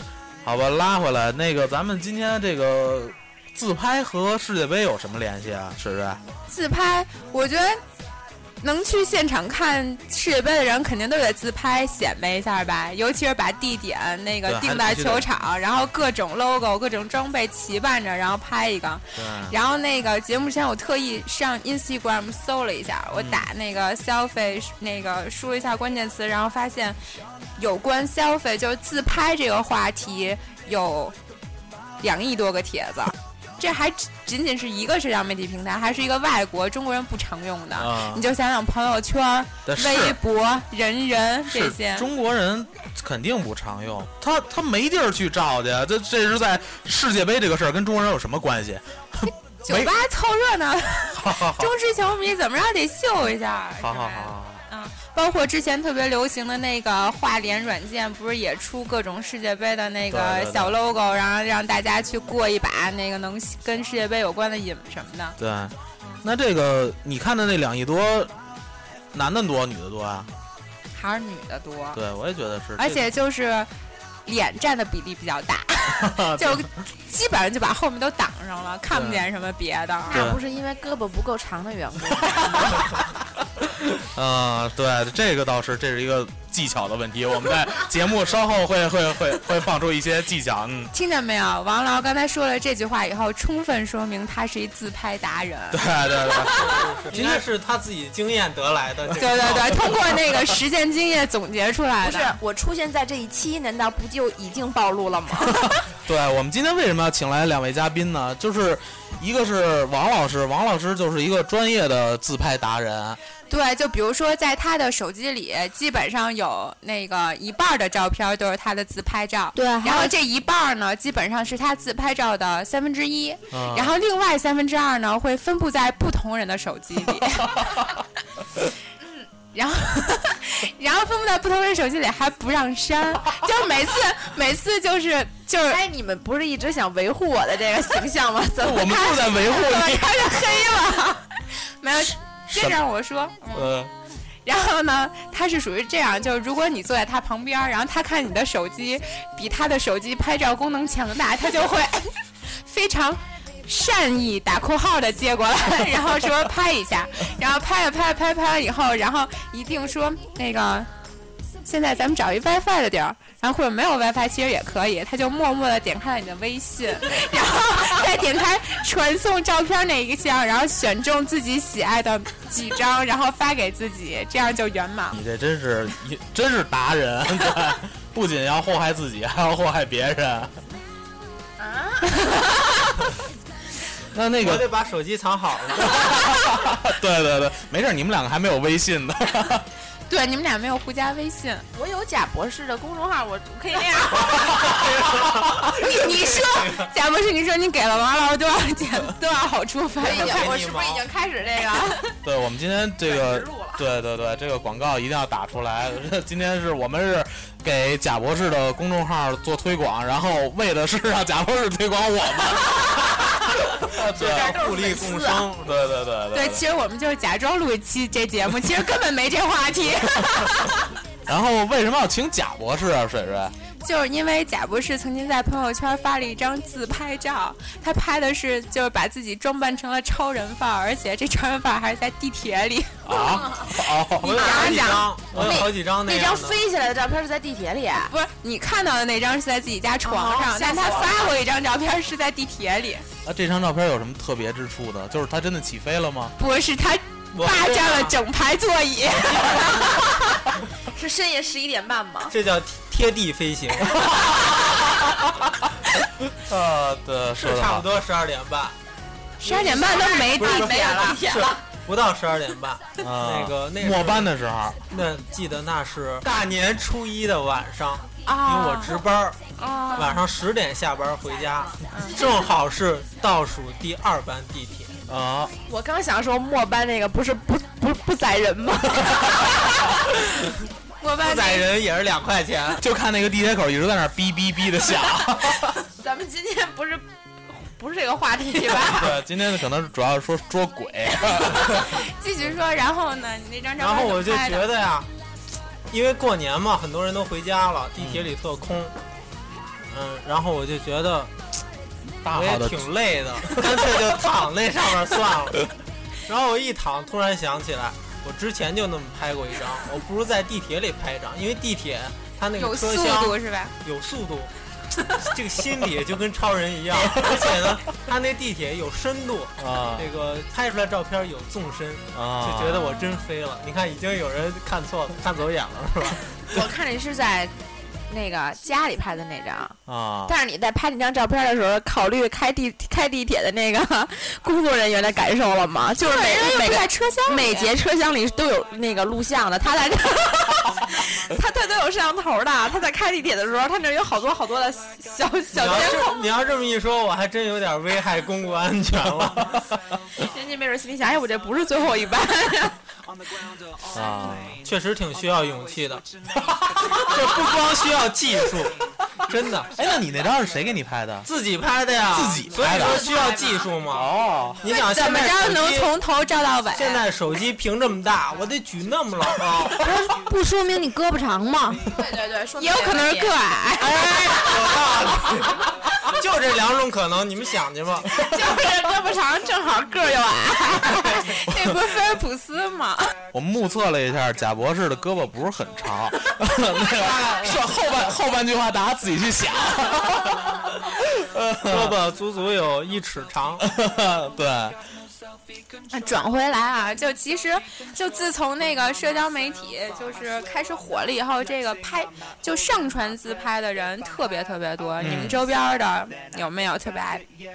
好吧，拉回来那个，咱们今天这个自拍和世界杯有什么联系啊？是不是？自拍，我觉得能去现场看世界杯的人，肯定都得自拍显摆一下吧。尤其是把地点那对个还定在必须得球场，然后各种 logo、各种装备齐办着，然后拍一个。对，然后那个节目之前，我特意上 Instagram 搜了一下，我打那个消费那个输一下关键词，然后发现有关消费就是自拍这个话题有两亿多个帖 子，这还只仅仅是一个社交媒体平台，还是一个外国中国人不常用的。啊你就想想朋友圈、但是微博、人人这些是，中国人肯定不常用，他他没地儿去照去，这这是在世界杯这个事儿跟中国人有什么关系？酒没吧凑热闹，好好好中之球迷怎么着得秀一下，是好好好吧好，嗯，包括之前特别流行的那个画脸软件，不是也出各种世界杯的那对个对对小 logo，然后让大家去过一把那个能跟世界杯有关的瘾什么的。对，那这个你看的那两亿多，男的多，女的多啊？还是女的多，对，我也觉得是，而且就是脸占的比例比较 大，就基本上就把后面都挡上了，看不见什么别的。对那不是因为胳膊不够长的缘故。 啊、对，这个倒是，这是一个技巧的问题。我们在节目稍后会会会会放出一些技巧。嗯，听见没有？王老刚才说了这句话以后，充分说明他是一自拍达人。对对对，应该是他自己经验得来的。对对对，通过那个实践经验总结出来不的是。我出现在这一期，难道不就已经暴露了 吗？对我们今天为什么要请来两位嘉宾呢？就是一个是王老师，王老师就是一个专业的自拍达人，对，就比如说在他的手机里，基本上有那个一半儿的照片都是他的自拍照。对然后这一半儿呢，基本上是他自拍照的三分之一，嗯然后另外三分之二呢会分布在不同人的手机里。 然后，然后分布在不同人手机里还不让删，就每次每次就是就是哎，你们不是一直想维护我的这个形象吗？怎么我们就是在 维护你。开始黑了， 没有，接着让我说。嗯呃，然后呢，他是属于这样，就是如果你坐在他旁边，然后他看你的手机比他的手机拍照功能强大，他就会 非常。善意打括号的接过来，然后说拍一下，然后拍了拍了拍了拍了以后，然后一定说那个，现在咱们找一 WiFi 的地儿，然后或者没有 WiFi 其实也可以，他就默默的点开了你的微信， 然后再点开传送照片那一项，然后选中自己喜爱的几张，然后发给自己，这样就圆满了。你这真是你真是达人，对，不仅要祸害自己，还要祸害别人。 啊？那那我个得把手机藏好了。对对对，没事儿，你们两个还没有微信呢。 对，你们俩没有互加微信，我有贾博士的公众号，我可以那样。 你你说，贾博士，你说你给了王老师多少钱，多少好处费？哎呀，我你是不忙是已经开始这个？对，我们今天这转个植入了，对对对，这个广告一定要打出来。 今天是我们是给贾博士的公众号做推广，然后为的是让贾博士推广我们。对，互利共生。对对对对，其实我们就是假装录一期这节目，其实根本没这话题。然后为什么要请贾博士啊，水水？就是因为贾博士曾经在朋友圈发了一张自拍照，他拍的是就是把自己装扮成了超人范儿，而且这超人范儿还是在地铁里。啊，我哦，有好几讲张，我有好几张那样张的。飞起来的照片是在地铁里。不是你看到的那张是在自己家床上，哦吓但死他我了发过一张照片是在地铁里，那这张照片有什么特别之处呢？就是他真的起飞了吗？不是他我霸占了整排座椅。是深夜十一点半吗？这叫贴贴地飞行，呃，对，说是的差好不。多十二点半，十二点半都没不是地不是铁了，是啊不到十二点半。啊那个那末是班的时候，那记得那是大年初一的晚上，因为我啊值班儿，啊！晚上十点下班回家，正好是倒数第二班地铁。啊，我刚想说末班那个不是不不不宰 人吗？末班不宰人也是两块钱。就看那个地铁口一直在那儿哔哔哔的响。 咱们今天不是不是这个话题吧？ 对，今天可能主要是说捉鬼，继续说，然后呢？你那张照然片后我怎就么拍的觉得呀，因为过年嘛，很多人都回家了，地铁里特空。嗯，然后我就觉得大好我也的挺累的， 干脆就躺那上面算了。然后我一躺，突然想起来，我之前就那么拍过一张，我不如在地铁里拍一张，因为地铁它那有个车速厢度是吧？有速度， 这个心理就跟超人一 样，而且呢，它那地铁有深度，啊这个拍出来照片有纵深，就啊，觉得我真飞了。你看，已经有人看错了， 看走眼了是吧？我看你是在那个家里拍的那张，哦啊，但是你在拍那张照片的时候，考虑开地开地铁的那个 工作人员的感受了吗？就是每每个车厢每节车厢里都有那个录像的，他 在这，他他都有摄像头的，他在开地铁的时候，他那有好多好多的小小啊你要监这控，你要这么一说，我还真有点危害公共安全了。 人家没准心里想，哎，我这不是最后一班，啊，确实挺需要勇气的，这不光需要技 术，真的哎，那你那张是谁给你拍的？自己拍的呀，自己拍的所以说需要技术嘛。哦，你想怎么现在着能手机从头照到 尾？现在手机屏这么大，我得举那么老高。不说明你胳膊长吗？对对对，说也有可能是个矮，哎，有道 理，就这两种可能，你们想去 吧。就是胳膊长，正好个儿又矮， 那不是菲尔普斯吗？我目测了一下，贾博士的胳膊不是很长， 那个是后半后半句话大家自己去想。 胳膊足足有一尺长，对，啊转回来啊，就其实就自从那个社交媒体就是开始火了以后，这个拍就上传自拍的人特别特别多。嗯你们周边的有没有特别爱？